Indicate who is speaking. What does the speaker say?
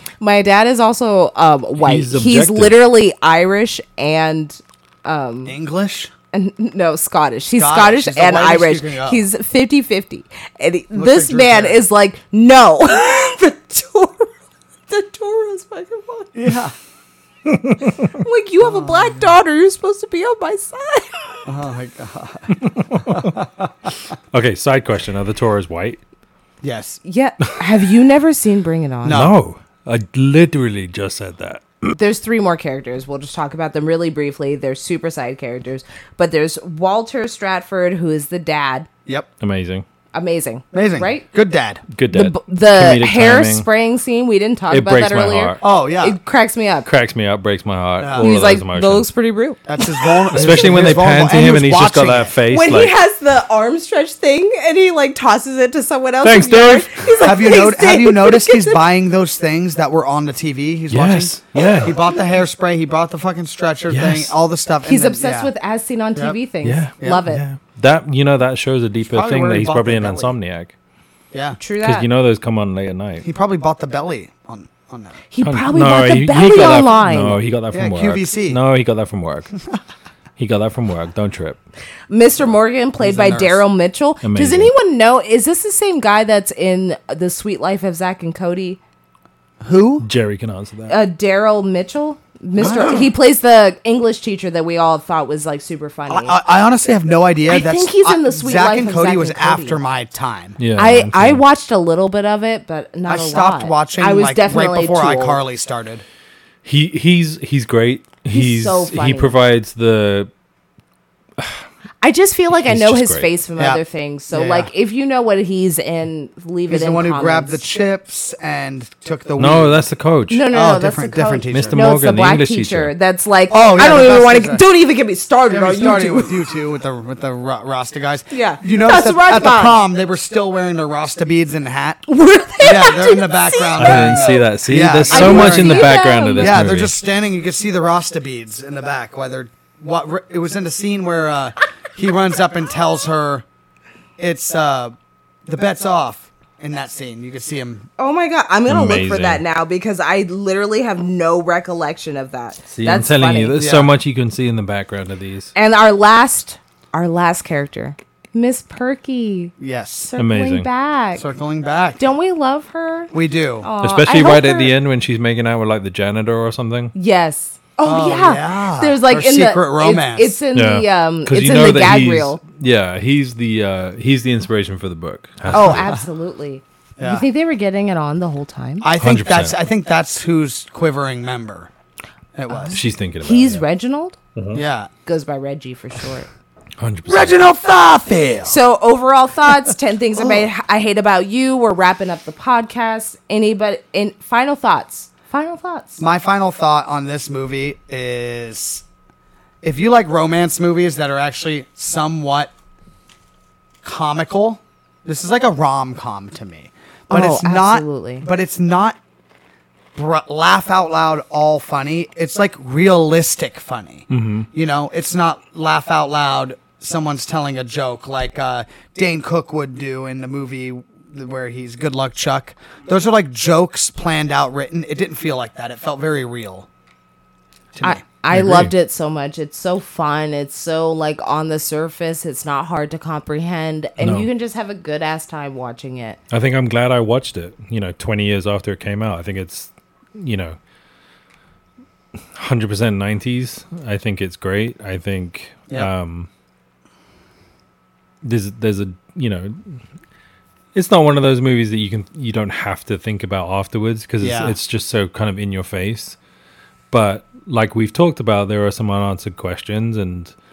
Speaker 1: My dad is also um, white.
Speaker 2: He's
Speaker 1: He's,
Speaker 2: objective.
Speaker 1: literally Irish and Mm.
Speaker 3: English?
Speaker 1: and no Scottish. He's
Speaker 3: Scottish.
Speaker 1: Scottish,
Speaker 3: He's the
Speaker 1: and
Speaker 3: whitest
Speaker 1: Irish.
Speaker 3: you can go.
Speaker 1: He's 50-50. and he- this
Speaker 3: like Drew
Speaker 1: man
Speaker 3: Carey.
Speaker 1: is like, no, the Toro, the Toro's fucking won.
Speaker 3: Yeah.
Speaker 1: I'm like, you have a black daughter. You're supposed to be on my side.
Speaker 3: Oh my god.
Speaker 2: Okay, side question. Are the Toros white?
Speaker 3: Yes.
Speaker 1: Yeah. Have you never seen Bring It On?
Speaker 3: No.
Speaker 2: No. I literally just said that.
Speaker 1: There's three more characters. We'll just talk about them really briefly. They're super side characters, but there's Walter Stratford, who is the dad.
Speaker 3: Yep.
Speaker 2: Amazing.
Speaker 1: Amazing.
Speaker 3: Amazing.
Speaker 1: Right.
Speaker 3: Good dad.
Speaker 2: Good
Speaker 1: The,
Speaker 2: dad.
Speaker 1: b- the
Speaker 2: Comedic
Speaker 1: hair
Speaker 2: timing.
Speaker 1: spraying scene. We didn't talk
Speaker 2: It
Speaker 1: about
Speaker 2: breaks
Speaker 1: that
Speaker 2: my
Speaker 1: earlier.
Speaker 2: heart.
Speaker 3: Oh yeah.
Speaker 1: It cracks me up.
Speaker 2: cracks me up, breaks my heart.
Speaker 3: Yeah.
Speaker 2: All
Speaker 1: He's
Speaker 2: of
Speaker 1: like,
Speaker 2: those
Speaker 1: that
Speaker 2: emotions.
Speaker 1: looks pretty real.
Speaker 3: That's his vulnerable.
Speaker 2: Especially when they pan to him and he's just got that face.
Speaker 1: when
Speaker 2: like,
Speaker 1: he has the arm stretch thing and he like tosses it to someone else.
Speaker 2: Thanks,
Speaker 1: in the yard,
Speaker 2: Dave.
Speaker 1: He's like,
Speaker 3: Have you,
Speaker 1: "Thanks,
Speaker 3: no- have you
Speaker 1: Dave."
Speaker 3: noticed he's buying those things that were on the TV? He's
Speaker 2: Yes.
Speaker 3: watching.
Speaker 2: Yeah.
Speaker 3: He bought the hairspray. He bought the fucking stretcher
Speaker 2: Yes.
Speaker 3: thing. All the stuff. and
Speaker 1: He's
Speaker 3: then-
Speaker 1: obsessed
Speaker 3: yeah.
Speaker 1: with as seen on TV things.
Speaker 2: Yeah.
Speaker 3: Yeah.
Speaker 1: Love it.
Speaker 2: yeah. That you know that shows a deeper
Speaker 3: probably
Speaker 2: thing
Speaker 3: where
Speaker 2: that
Speaker 3: he
Speaker 2: he's
Speaker 3: bought
Speaker 2: probably an
Speaker 3: that belly.
Speaker 2: insomniac
Speaker 3: Yeah.
Speaker 1: True
Speaker 2: because
Speaker 1: that.
Speaker 2: you know those come on late at night.
Speaker 3: He probably bought the belly on on that.
Speaker 1: he
Speaker 2: Um,
Speaker 1: probably
Speaker 2: no,
Speaker 1: bought the
Speaker 2: he- he
Speaker 1: belly
Speaker 2: got that from-
Speaker 1: online.
Speaker 2: no, he got that from
Speaker 3: Yeah,
Speaker 2: work.
Speaker 3: QVC.
Speaker 2: No, he got that from work. he got that from work. Don't trip.
Speaker 1: Mr. Morgan, played
Speaker 3: He's a
Speaker 1: by
Speaker 3: nurse.
Speaker 1: Daryl Mitchell. Does
Speaker 2: Amazing.
Speaker 1: anyone know? Is this the same guy that's in The Sweet Life of Zach and Cody?
Speaker 3: Who?
Speaker 2: Jerry can answer that.
Speaker 1: Uh, Daryl Mitchell? Mr. He plays the English teacher that we all thought was like super funny.
Speaker 3: I, I honestly have no idea.
Speaker 1: I
Speaker 3: That's,
Speaker 1: think he's in
Speaker 3: I-
Speaker 1: the Sweet
Speaker 3: Zack
Speaker 1: Life
Speaker 3: and
Speaker 1: of
Speaker 3: Cody
Speaker 1: Zack
Speaker 3: was
Speaker 1: and Cody.
Speaker 3: after my time.
Speaker 2: yeah,
Speaker 1: I,
Speaker 2: I'm
Speaker 1: I
Speaker 2: sure.
Speaker 1: watched a little bit of it, but not
Speaker 3: I
Speaker 1: a lot.
Speaker 3: stopped watching.
Speaker 1: I was
Speaker 3: like,
Speaker 1: definitely
Speaker 3: right before
Speaker 1: too old.
Speaker 3: iCarly started.
Speaker 2: he he's he's great. He's,
Speaker 1: so
Speaker 2: he
Speaker 1: funny.
Speaker 2: provides the
Speaker 1: I just feel like I
Speaker 2: He's
Speaker 1: know
Speaker 2: just
Speaker 1: his
Speaker 2: great.
Speaker 1: face from
Speaker 3: Yeah.
Speaker 1: other things. So
Speaker 3: Yeah,
Speaker 1: like,
Speaker 3: yeah.
Speaker 1: if you know what he's in, leave
Speaker 3: He's
Speaker 1: it.
Speaker 3: the
Speaker 1: in
Speaker 3: one who grabbed the
Speaker 1: comments.
Speaker 3: chips and took the.
Speaker 2: no.
Speaker 3: weed.
Speaker 2: That's the coach.
Speaker 1: No, no,
Speaker 3: Oh,
Speaker 1: no, that's
Speaker 3: different-
Speaker 1: the color-
Speaker 3: different teacher.
Speaker 2: Mr.
Speaker 1: No,
Speaker 2: Morgan,
Speaker 1: it's the
Speaker 2: the
Speaker 1: black
Speaker 2: English
Speaker 1: teacher.
Speaker 2: teacher.
Speaker 1: That's like,
Speaker 3: Oh, yeah,
Speaker 1: I don't
Speaker 3: the
Speaker 1: even
Speaker 3: best
Speaker 1: want
Speaker 3: is
Speaker 1: to.
Speaker 3: that-
Speaker 1: Don't even get me started
Speaker 3: Yeah,
Speaker 1: on
Speaker 3: we started
Speaker 1: YouTube.
Speaker 3: with you two with the with the Ra- Rasta guys.
Speaker 1: Yeah.
Speaker 3: you notice
Speaker 1: That's
Speaker 3: that at, the
Speaker 1: Rasta.
Speaker 3: prom they were still wearing their Rasta beads and hat.
Speaker 1: Were they?
Speaker 3: Yeah, they're
Speaker 1: I
Speaker 3: in the
Speaker 1: didn't
Speaker 3: background.
Speaker 2: I didn't see that. See,
Speaker 3: Yeah,
Speaker 2: there's
Speaker 3: I
Speaker 2: so
Speaker 3: didn't
Speaker 2: much in the
Speaker 1: see
Speaker 2: background of
Speaker 1: them.
Speaker 2: this.
Speaker 3: yeah, they're
Speaker 2: movie.
Speaker 3: just standing. You can see the Rasta beads in the back. Why they're what? It was in the scene where uh, he runs up and tells her, "It's uh, the bet's off." In that scene, you can see him.
Speaker 1: Oh my god, I'm gonna look for
Speaker 2: Amazing.
Speaker 1: that now because I literally have no recollection of that.
Speaker 2: See,
Speaker 1: That's
Speaker 2: I'm telling
Speaker 1: funny.
Speaker 2: you, there's
Speaker 3: Yeah.
Speaker 2: so much you can see in the background of these.
Speaker 1: And our last, our last character, Miss Perky,
Speaker 3: Yes,
Speaker 1: circling
Speaker 2: Amazing.
Speaker 1: back.
Speaker 3: circling back.
Speaker 1: don't we love her?
Speaker 3: we do.
Speaker 1: Aw,
Speaker 2: Especially
Speaker 1: Uh, I hope
Speaker 2: right at
Speaker 1: her-
Speaker 2: the end when she's making out with like the janitor or something.
Speaker 1: Yes. Oh,
Speaker 3: Oh,
Speaker 1: yeah.
Speaker 3: yeah.
Speaker 1: There's like
Speaker 3: Her
Speaker 1: in the
Speaker 3: secret
Speaker 1: it's-
Speaker 3: romance.
Speaker 1: It's, in the um. It's in the
Speaker 2: that
Speaker 1: gag
Speaker 2: he's-
Speaker 1: reel.
Speaker 2: Yeah, he's the uh, he's the inspiration for the book.
Speaker 1: Oh, absolutely.
Speaker 3: Yeah.
Speaker 1: You think they were getting it on the whole time?
Speaker 3: I think
Speaker 2: 100%.
Speaker 3: that's. I think that's who's quivering member. It was.
Speaker 2: she's thinking about.
Speaker 1: He's
Speaker 2: it,
Speaker 1: Reginald.
Speaker 2: Mm-hmm.
Speaker 3: yeah.
Speaker 1: Goes by Reggie for short.
Speaker 2: hundred percent.
Speaker 3: Reginald Farfield.
Speaker 1: So overall thoughts, ten things I, made, I hate about you. We're wrapping up the podcast. Anybody? In final thoughts. Final thoughts.
Speaker 3: My final thought on this movie is if you like romance movies that are actually somewhat comical, this is like a rom com to me. But
Speaker 1: Oh,
Speaker 3: it's not
Speaker 1: absolutely.
Speaker 3: but it's not br- laugh out loud all funny. It's like realistic funny. You know, it's not laugh out loud someone's telling a joke like uh, Dane Cook would do in the movie where he's Good Luck Chuck. Those are like jokes planned out, written. It didn't feel like that. It felt very real to me.
Speaker 1: I, I,
Speaker 2: agree.
Speaker 1: loved it so much. It's so fun. It's so like on the surface. It's not hard to comprehend, and
Speaker 2: No.
Speaker 1: you can just have a good ass time watching it.
Speaker 2: I think I'm glad I watched it, you know, 20 years after it came out. I think it's, you know, 100% 90s. I think it's great. I think
Speaker 3: Yeah.
Speaker 2: um there's there's a, you know, it's not one of those movies that you can you don't have to think about afterwards because
Speaker 3: Yeah.
Speaker 2: it's, it's just so kind of in your face. But like we've talked about, there are some unanswered questions and